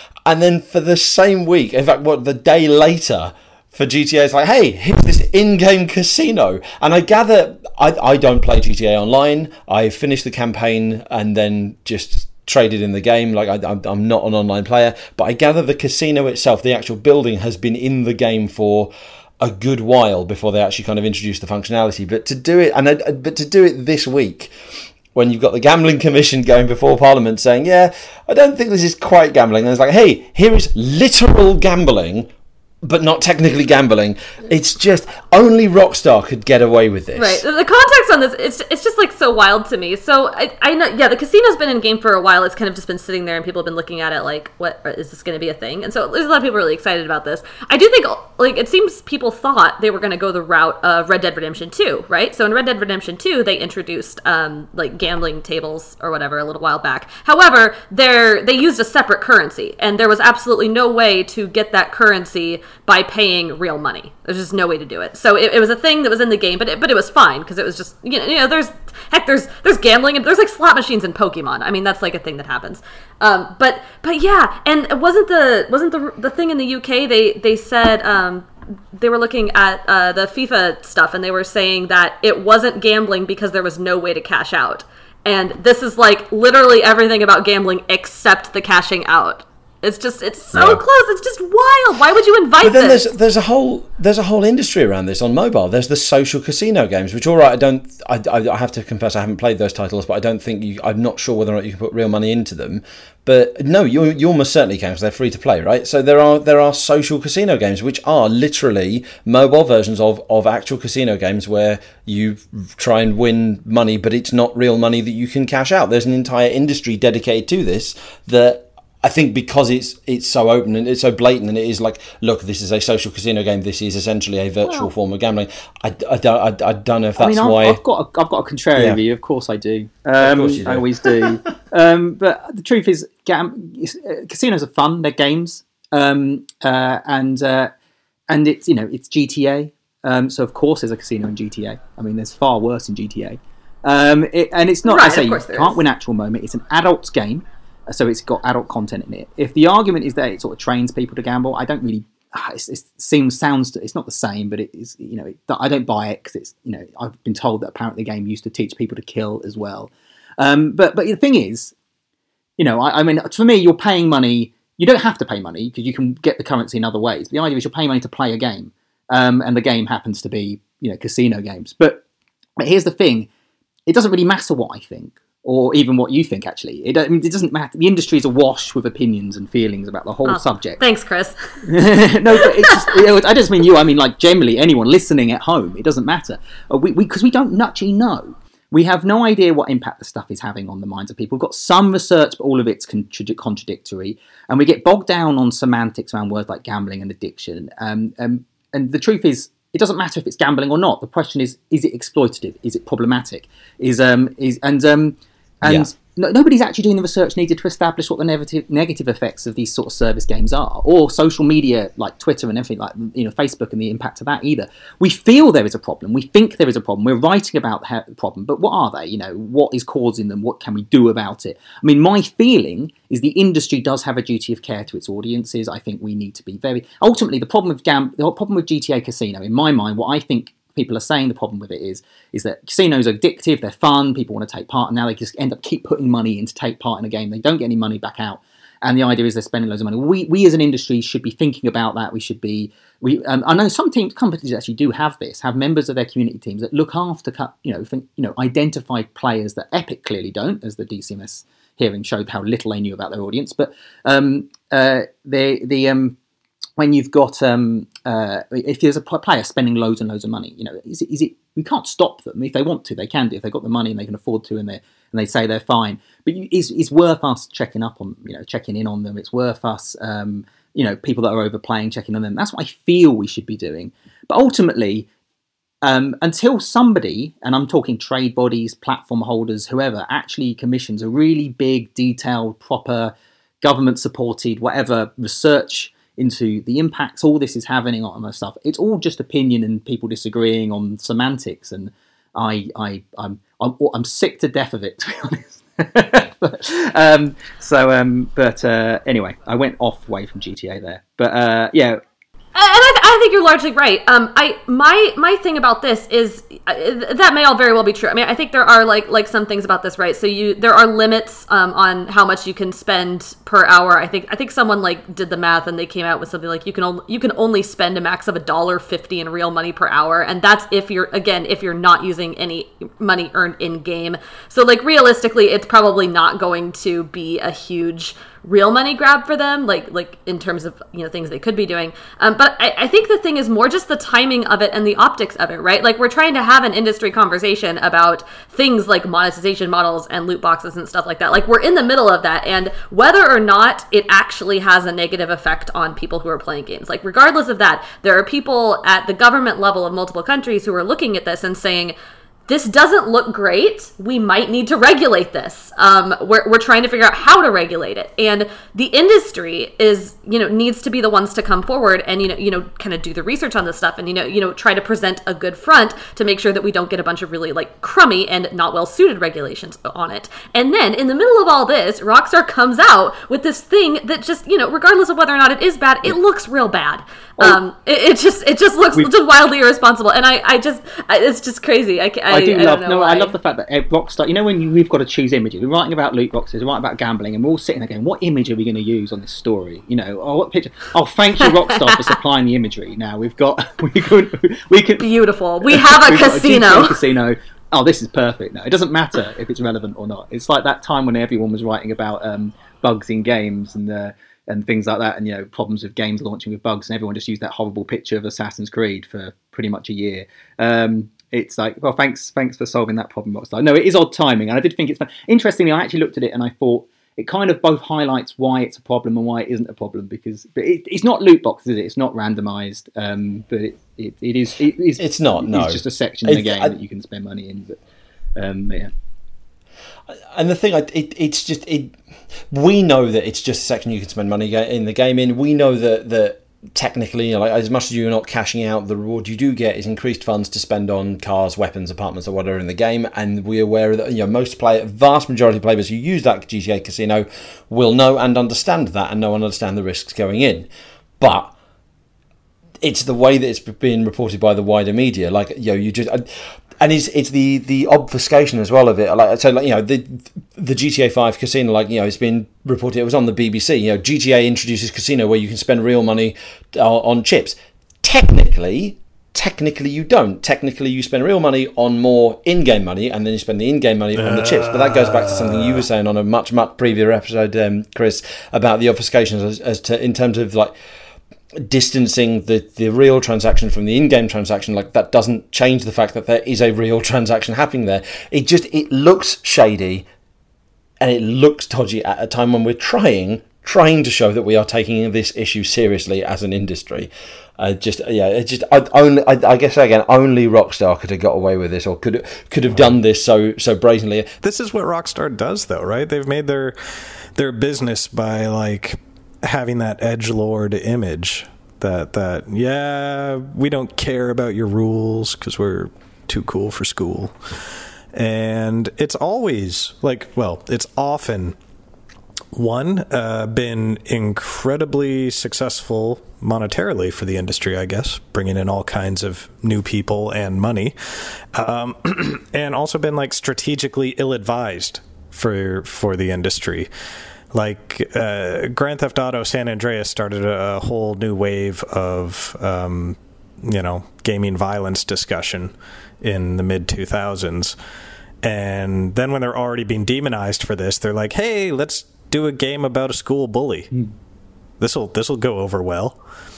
And then for the same week, in fact, what the day later for GTA, it's like, hey, here's this in-game casino, and I gather I I don't play GTA Online. I finished the campaign and then just traded in the game. Like I, I'm not an online player, but I gather the casino itself, the actual building, has been in the game for a good while before they actually kind of introduced the functionality. But to do it, and but to do it this week, when you've got the gambling commission going before Parliament saying, "Yeah, I don't think this is quite gambling," and it's like, "Hey, here is literal gambling but not technically gambling. It's just only Rockstar could get away with this. Right. The context on this, it's, it's just like so wild to me. So I, I know, yeah, the casino's been in game for a while. It's kind of just been sitting there, and people have been looking at it like, what is this going to be a thing? And so there's a lot of people really excited about this. I do think, like, it seems people thought they were going to go the route of Red Dead Redemption 2, right? So in Red Dead Redemption 2, they introduced um, like gambling tables or whatever a little while back. However, they they used a separate currency, and there was absolutely no way to get that currency by paying real money. There's just no way to do it. So it, it was a thing that was in the game, but it, but it was fine because it was just you know, you know there's heck there's there's gambling and there's like slot machines in Pokemon. I mean that's like a thing that happens. Um, but but yeah, and it wasn't the wasn't the the thing in the UK they they said um, they were looking at uh, the FIFA stuff and they were saying that it wasn't gambling because there was no way to cash out. And this is like literally everything about gambling except the cashing out. It's just it's so Yeah. close. It's just wild. Why would you invite But then this? there's there's a whole there's a whole industry around this on mobile. There's the social casino games, which all right, I don't I, I, have to confess I haven't played those titles, but I don't think you I'm not sure whether or not you can put real money into them. But no, you you almost certainly can because they're free to play, right? So there are there are social casino games which are literally mobile versions of of actual casino games where you try and win money, but it's not real money that you can cash out. There's an entire industry dedicated to this that I think because it's it's so open and it's so blatant and it is like, look, this is a social casino game. This is essentially a virtual Well- form of gambling. I, I, don't, I, I don't know if I that's mean, I've, why. I've got a, I've got a contrarian Yeah. view. Of course, I do. Um, course you do. I always do. um, but the truth is, gam- uh, casinos are fun. They're games, um, uh, and uh, and it's you know it's GTA. Um, so of course, there's a casino in GTA. I mean, there's far worse in GTA. Um, it, and it's not. Right, I say you can't is. win actual moment. It's an adult's game, so it's got adult content in it. If the argument is that it sort of trains people to gamble, I don't really. ah, it seems sounds it's not the same, but it is you know it, I don't buy it because it's you know I've been told that apparently the game used to teach people to kill as well. Um, but but the thing is, you know I, I mean for me you're paying money. You don't have to pay money because you can get the currency in other ways. The idea is you're paying money to play a game, um, and the game happens to be you know casino games. But but here's the thing: it doesn't really matter what I think, or even what you think. Actually, it, I mean, it doesn't matter. The industry is awash with opinions and feelings about the whole Oh, subject. Thanks, Chris. no, but it's just, you know, I just mean you. I mean, like generally anyone listening at home. It doesn't matter. Uh, we because we, don't actually know. We have no idea what impact the stuff is having on the minds of people. We've got some research, but all of it's contra- contradictory, and we get bogged down on semantics around words like gambling and addiction. Um, um, and the truth is, it doesn't matter if it's gambling or not. The question is, is it exploitative? Is it problematic? Is um is and um and Yeah. No, nobody's actually doing the research needed to establish what the negative negative effects of these sort of service games are, or social media like Twitter and everything like you know Facebook and the impact of that either. We feel there is a problem. We think there is a problem. We're writing about the problem, but what are they? You know, what is causing them? What can we do about it? I mean, my feeling is the industry does have a duty of care to its audiences. I think we need to be very ultimately the problem with gam the problem with GTA Casino in my mind. What I think people are saying the problem with it is is that casinos are addictive, they're fun, people want to take part, and now they just end up keep putting money in to take part in a game. They don't get any money back out. And the idea is they're spending loads of money. We, we as an industry should be thinking about that. We should be. We um, I know some teams, companies actually do have this. Have members of their community teams that look after, you know, think, you know, identify players that Epic clearly don't, as the DCMS hearing showed how little they knew about their audience. But um, uh, they the um, when you've got um, uh, if there's a player spending loads and loads of money, you know, is it, is it we can't stop them if they want to, they can do if they've got the money and they can afford to, and they and they say they're fine. But you, it's, it's worth us checking up on, you know, checking in on them. It's worth us, um, you know, people that are overplaying, checking on them. That's what I feel we should be doing. But ultimately, um, until somebody, and I'm talking trade bodies, platform holders, whoever, actually commissions a really big, detailed, proper, government supported, whatever research into the impacts all this is having on that stuff. It's all just opinion and people disagreeing on semantics, and I, I, I'm, I'm, I'm sick to death of it, to be honest. um, so, um, but uh, anyway, I went off way from GTA there, but uh, yeah, and I, I think you're largely right. Um, I my my thing about this is uh, that may all very well be true. I mean, I think there are like like some things about this, right? So you there are limits um, on how much you can spend per hour. I think I think someone like did the math and they came out with something like you can only you can only spend a max of a dollar fifty in real money per hour, and that's if you're again if you're not using any money earned in game. So like realistically, it's probably not going to be a huge real money grab for them like like in terms of you know things they could be doing um, but I, I think the thing is more just the timing of it and the optics of it, right? Like we're trying to have an industry conversation about things like monetization models and loot boxes and stuff like that. Like we're in the middle of that, and whether or not it actually has a negative effect on people who are playing games, like regardless of that, there are people at the government level of multiple countries who are looking at this and saying this doesn't look great. We might need to regulate this. Um, we're, we're trying to figure out how to regulate it, and the industry is you know needs to be the ones to come forward and you know you know kind of do the research on this stuff and you know you know try to present a good front to make sure that we don't get a bunch of really like crummy and not well suited regulations on it. And then in the middle of all this, Rockstar comes out with this thing that just you know regardless of whether or not it is bad, it looks real bad. Um, it, it just it just looks just wildly irresponsible, and I I just I, it's just crazy. I, I, I do I love no, why. I love the fact that Rockstar. You know when you, we've got to choose images, we're writing about loot boxes, we're writing about gambling, and we're all sitting there going, "What image are we going to use on this story?" You know, oh, what picture? Oh, thank you, Rockstar, for supplying the imagery. Now we've got we can we could beautiful. We have a casino. GTA casino. Oh, this is perfect. No, it doesn't matter if it's relevant or not. It's like that time when everyone was writing about um, bugs in games and uh, and things like that, and you know problems with games launching with bugs, and everyone just used that horrible picture of Assassin's Creed for pretty much a year. Um, it's like, well, thanks, thanks for solving that problem, Rockstar. No, it is odd timing, and I did think it's fun. Interestingly, I actually looked at it and I thought it kind of both highlights why it's a problem and why it isn't a problem because but it, it's not loot boxes, is it? It's not randomized, um, but it, it, it is. It is It's not, no. It's just a section in the game I- that you can spend money in. But um, yeah, and the thing, I- it, it's just it. We know that it's just a section you can spend money in the game in. We know that that technically, like, as much as you're not cashing out, the reward you do get is increased funds to spend on cars, weapons, apartments, or whatever in the game. And we're aware that you know most player, vast majority of players who use that GTA casino will know and understand that, and know and understand the risks going in. But it's the way that it's being reported by the wider media. Like you know, you just uh, and it's it's the the obfuscation as well of it. Like so, like you know, the the GTA Five casino, like you know, it's been reported. It was on the BBC. You know, GTA introduces casino where you can spend real money uh, on chips. Technically. Technically, you don't. Technically, you spend real money on more in-game money, and then you spend the in-game money on the chips. But that goes back to something you were saying on a much, much previous episode, um, Chris, about the obfuscations as, as to in terms of like distancing the, the real transaction from the in-game transaction like that doesn't change the fact that there is a real transaction happening there. It just it looks shady and it looks dodgy at a time when we're trying trying to show that we are taking this issue seriously as an industry. Uh, just yeah it just I, only I, I guess again only Rockstar could have got away with this or could could have done this so so brazenly This is what Rockstar does, though, right? They've made their their business by like having that edge lord image. That that yeah, we don't care about your rules because we're too cool for school, and it's always like well, it's often one uh, been incredibly successful monetarily for the industry i guess bringing in all kinds of new people and money um, and also been like strategically ill-advised for for the industry like uh, grand theft auto san andreas started a whole new wave of um, you know gaming violence discussion in the mid 2000s and then when they're already being demonized for this they're like hey let's do a game about a school bully this will this will go over well